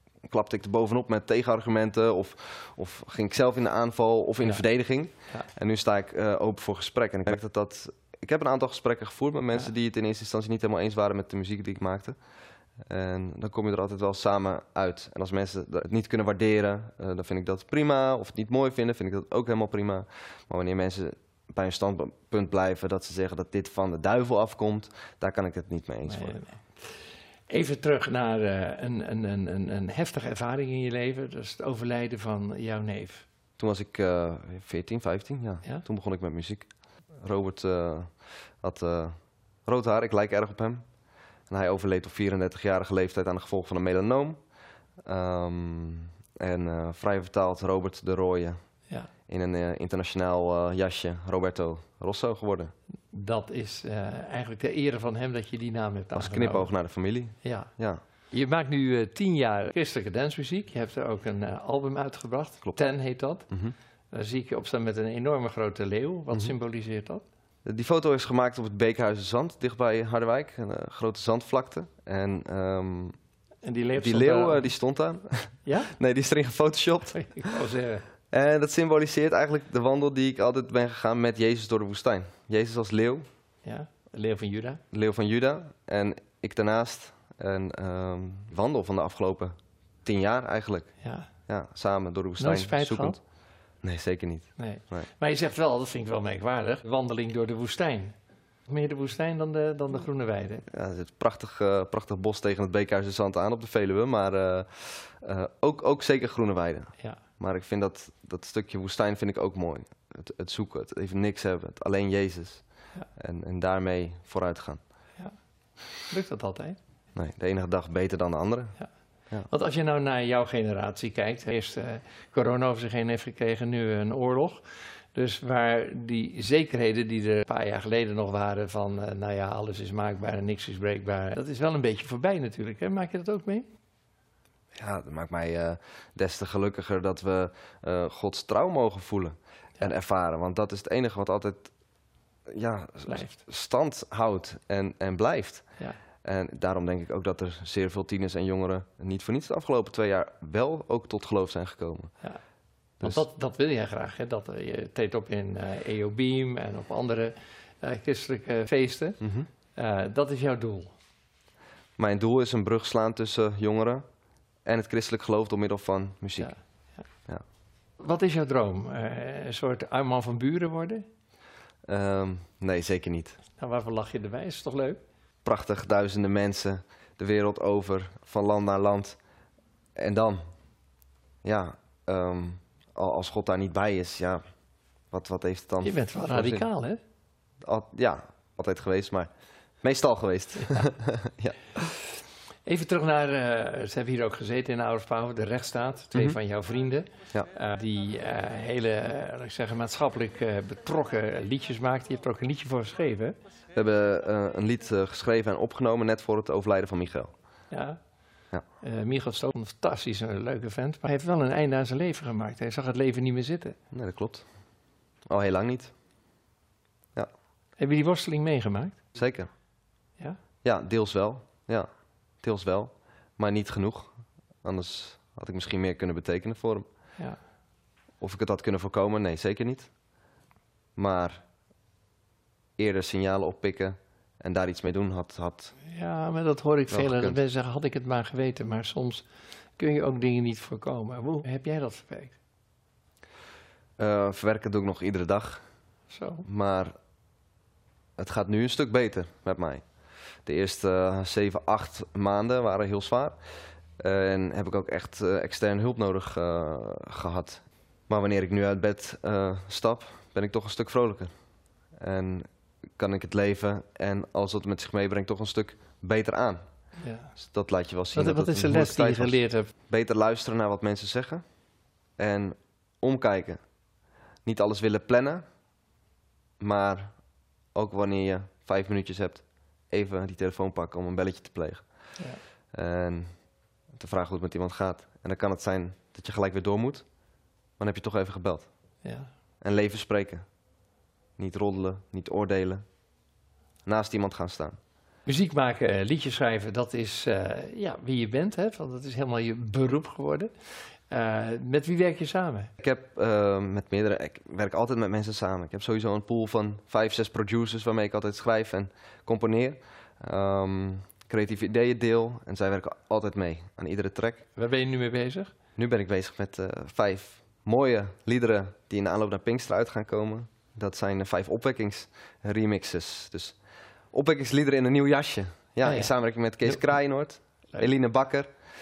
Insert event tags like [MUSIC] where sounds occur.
klapte ik er bovenop met tegenargumenten of, of ging ik zelf in de aanval of in Ja. de verdediging. Ja. En nu sta ik eh, open voor gesprek. En ik merk dat dat... Ik heb een aantal gesprekken gevoerd met mensen Ja. die het in eerste instantie niet helemaal eens waren met de muziek die ik maakte. En dan kom je er altijd wel samen uit. En als mensen het niet kunnen waarderen, eh, dan vind ik dat prima. Of het niet mooi vinden, vind ik dat ook helemaal prima. Maar wanneer mensen bij hun standpunt blijven dat ze zeggen dat dit van de duivel afkomt, daar kan ik het niet mee eens Nee, worden. nee. Even terug naar eh, een, een, een, een, een heftige ervaring in je leven. Dat is het overlijden van jouw neef. Toen was ik eh 14, 15, ja. Ja? Toen begon ik met muziek. Robert eh, had eh, rood haar, ik lijk erg op hem. En hij overleed op 34-jarige leeftijd aan de gevolgen van een melanoom. Ehm, en eh, vrij vertaald Robert de Rooie Ja. in een eh, internationaal eh, jasje Roberto Rosso Ah, geworden. Dat is eh, eigenlijk de ere van hem dat je die naam hebt Als aangenomen. knipoog naar de familie. Ja. Ja, Je maakt nu eh, tien jaar christelijke dansmuziek. Je hebt er ook een eh, album uitgebracht. Klopt. Ten heet dat. mhm. Daar zie ik je opstaan met een enorme grote leeuw. Wat Mhm. symboliseert dat? Die foto is gemaakt op het Beekhuizen Zand, dichtbij Harderwijk. Een eh, grote zandvlakte. En ehm, En die leeuw die stond leeuw daar- eh, die stond daar. [LAUGHS] Ja? Nee, die is erin gefotoshopt. [LAUGHS] Ik wou zeggen, En dat symboliseert eigenlijk de wandel die ik altijd ben gegaan met Jezus door de woestijn. Jezus als leeuw, ja, de leeuw van Juda. leeuw van Juda. En ik daarnaast een ehm, wandel van de afgelopen tien jaar eigenlijk. Ja, Ja, samen door de woestijn. Nooit spijt Nee, zeker niet. nee. Nee. Maar je zegt wel, dat vind ik wel merkwaardig, wandeling door de woestijn. Meer de woestijn dan de, dan de groene weide. Ja, er zit een prachtig, eh, prachtig bos tegen het Beekhuizen Zand aan op de Veluwe. Maar eh, eh, ook, ook zeker groene weiden. Ja. Maar ik vind dat, dat stukje woestijn vind ik ook mooi. Het, het zoeken, het even niks hebben, het alleen Jezus. Ja. En, en daarmee vooruit gaan. Lukt dat altijd? Nee, de enige dag beter dan de andere. Want als je nou naar jouw generatie kijkt, eerst eh, corona over zich heen heeft gekregen, nu een oorlog. Dus waar die zekerheden die er een paar jaar geleden nog waren van, eh, nou ja, alles is maakbaar en niks is breekbaar. Dat is wel een beetje voorbij natuurlijk. Hè? Maak je dat ook mee? Ja, dat maakt mij eh, des te gelukkiger dat we eh, Gods trouw mogen voelen en ervaren. Want dat is het enige wat altijd ja, s- Blijft. stand houdt en, en blijft. Ja. En daarom denk ik ook dat er zeer veel tieners en jongeren niet voor niets de afgelopen twee jaar wel ook tot geloof zijn gekomen. Ja. Dus Want dat, dat wil jij graag. Hè? Dat, eh, je treedt op in eh EOBeam en op andere eh, christelijke feesten. Mhm. Eh, dat is jouw doel. mijn doel is een brug slaan tussen jongeren en het christelijk geloof door middel van muziek. Ja. Ja. Wat is jouw droom? Eh, een soort uitman van buren worden? Ehm, nee, zeker niet. Nou, waarvoor lach je erbij? Is toch leuk? prachtig duizenden mensen de wereld over, van land naar land. En dan, ja, ehm, al- als God daar niet bij is, ja, wat, wat heeft het dan? Je bent wel voor zin? radicaal, hè? Al- ja, altijd geweest, maar [LAUGHS] meestal geweest. Even terug naar, eh, ze hebben hier ook gezeten in Ouderspouw, de rechtsstaat. Twee Mhm. van jouw vrienden. Ja. eh, die eh, hele, eh, laat ik zeggen, maatschappelijk eh, betrokken liedjes maakten. Je hebt er ook een liedje voor geschreven. hè? We hebben eh, een lied eh, geschreven en opgenomen net voor het overlijden van Michael. Ja. Ja. Eh, Michael Stoop, een fantastisch een leuke vent. Maar hij heeft wel een einde aan zijn leven gemaakt. Hij zag het leven niet meer zitten. Nee, dat klopt. Al heel lang niet, Heb je die worsteling meegemaakt? zeker. Ja? Ja, deels wel. Ja, deels wel. Maar niet genoeg. Anders had ik misschien meer kunnen betekenen voor hem. Ja. Of ik het had kunnen voorkomen? Nee, zeker niet. Maar eerder signalen oppikken en daar iets mee doen had. had Ja, maar dat hoor ik Wel veel. En gekund. mensen zeggen, had ik het maar geweten. Maar soms kun je ook dingen niet voorkomen. Hoe heb jij dat verwerkt? eh, verwerken doe ik nog iedere dag. Zo. Maar het gaat nu een stuk beter met mij. De eerste eh, zeven, acht maanden waren heel zwaar. en heb ik ook echt eh, externe hulp nodig eh, gehad. Maar wanneer ik nu uit bed eh, stap, ben ik toch een stuk vrolijker. En kan ik het leven en alles wat het met zich meebrengt toch een stuk beter aan. Ja. Dus dat laat je wel zien. Wat, dat wat het is de een les die je moeilijke tijd geleerd hebt? was. Beter luisteren naar wat mensen zeggen. En omkijken. Niet alles willen plannen. Maar ook wanneer je vijf minuutjes hebt, even die telefoon pakken om een belletje te plegen. Ja. En te vragen hoe het met iemand gaat. En dan kan het zijn dat je gelijk weer door moet. Maar dan heb je toch even gebeld. Ja. En leven spreken. Niet roddelen, niet oordelen. Naast iemand gaan staan. Muziek maken, eh, liedjes schrijven, dat is eh, ja, wie je bent. Hè? Want dat is helemaal je beroep geworden. Eh, met wie werk je samen? Ik heb eh, met meerdere, ik werk altijd met mensen samen. Ik heb sowieso een pool van vijf, zes producers waarmee ik altijd schrijf en componeer. Ehm creatieve ideeën deel en zij werken altijd mee aan iedere track. Waar ben je nu mee bezig? Nu ben ik bezig met eh, vijf mooie liederen die in de aanloop naar Pinkster uit gaan komen. Dat zijn eh, vijf opwekkingsremixes. Dus opwekkingsliederen in een nieuw jasje. Ja, Ah, ja. in samenwerking met Kees Heel- Kraaienoord, Leuk. Eline Bakker.